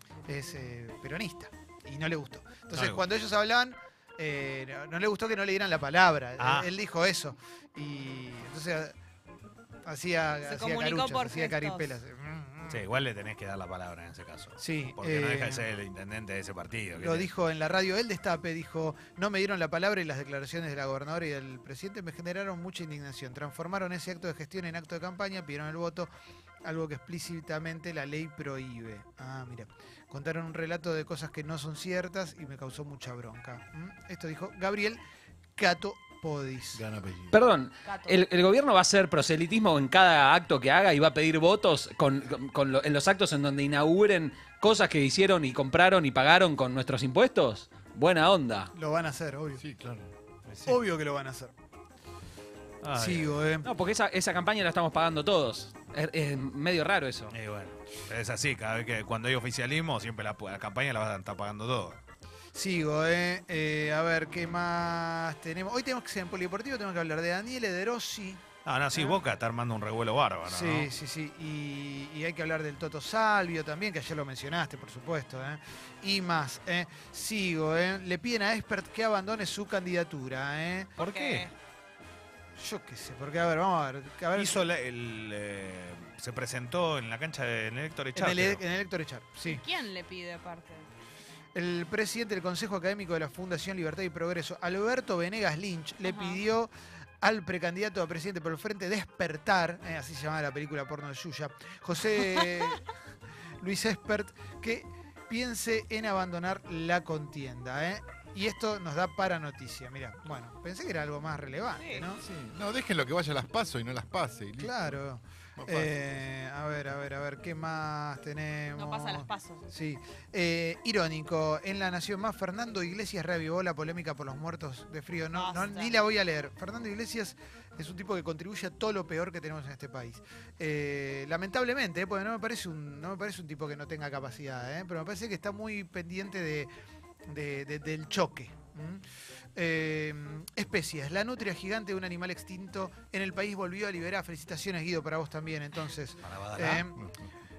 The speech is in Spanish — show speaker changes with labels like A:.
A: es, eh, peronista y no le gustó. Entonces
B: le gustó.
A: cuando ellos hablaban eh, no, no le gustó que no le dieran la palabra.
B: Ah.
A: Él dijo eso. Y entonces hacía,
C: Se
A: hacía
C: comunicó
A: caruchas,
C: por
A: hacía
C: gestos.
A: caripelas. Mm,
B: Sí, igual le tenés que dar la palabra en ese caso.
A: Sí,
B: Porque no
A: eh,
B: deja de ser el intendente de ese partido. ¿qué
A: Lo
B: te-
A: dijo en la radio El Destape, dijo, no me dieron la palabra y las declaraciones de la gobernadora y del presidente me generaron mucha indignación. Transformaron ese acto de gestión en acto de campaña, pidieron el voto, algo que explícitamente la ley prohíbe. Ah, mira, contaron un relato de cosas que no son ciertas y me causó mucha bronca. ¿Mm? Esto dijo Gabriel Cato Podis.
D: Gran apellido.
E: Perdón,
C: Gato.
E: el, el gobierno va a hacer proselitismo en cada acto que haga y va a pedir votos con, con- con lo- en los actos en donde inauguren cosas que hicieron y compraron y pagaron con nuestros impuestos. Buena onda.
A: Lo van a hacer, obvio.
D: Sí, Ah, claro.
A: Obvio que lo van a hacer.
B: Ay,
A: Sigo, eh.
E: No, porque esa, esa campaña la estamos pagando todos. Es, es medio raro eso.
B: Y bueno, pero es así, cada vez que cuando hay oficialismo, siempre la, la campaña la vas a estar pagando todo.
A: Sigo, ¿eh? Eh, A ver, ¿qué más tenemos? Hoy tenemos que ser en Polideportivo, tenemos que hablar de Daniele De Rossi.
B: Ah, no, sí, Boca está armando un revuelo bárbaro, ¿no?
A: Sí, sí, sí. Y, y hay que hablar del Toto Salvio también, que ayer lo mencionaste, por supuesto. ¿eh? Y más, ¿eh? sigo. ¿eh? Le piden a Expert que abandone su candidatura. ¿eh?
B: ¿Por qué?
A: Yo qué sé, porque a ver, vamos a ver. a ver,
B: Hizo la- el, eh, se presentó en la cancha de en el Héctor
A: en, el, e-
B: Echarte.
A: en el Héctor Echar, sí.
C: ¿Quién le pide aparte?
A: El presidente del Consejo Académico de la Fundación Libertad y Progreso, Alberto Venegas Lynch, le
C: Ajá.
A: pidió al precandidato a presidente por el frente Despertar, eh, así se llamaba la película porno de Yuya, José Luis Espert, que piense en abandonar la contienda. ¿eh? Y esto nos da para noticia. Mira, bueno, pensé que era algo más relevante,
C: Sí.
A: ¿no?
D: Sí, No, déjenlo que vaya a las paso y no las pase. y listo.
A: Claro.
D: Más fácil.
A: Eh, a ver, a ver, a ver, ¿qué más tenemos?
C: No pasa las pasos.
A: Sí. Eh, irónico, en La Nación Más, Fernando Iglesias reavivó la polémica por los muertos de frío. No, no,
C: Basta.
A: ni la voy a leer. Fernando Iglesias es un tipo que contribuye a todo lo peor que tenemos en este país. Eh, lamentablemente, eh, porque no me, parece un, no me parece un tipo que no tenga capacidad, eh, pero me parece que está muy pendiente de, de- de- del choque. ¿m? Eh, especies. La nutria gigante de un animal extinto en el país volvió a liberar. Felicitaciones, Guido, para vos también. Entonces,
B: Para Badalá.
A: eh,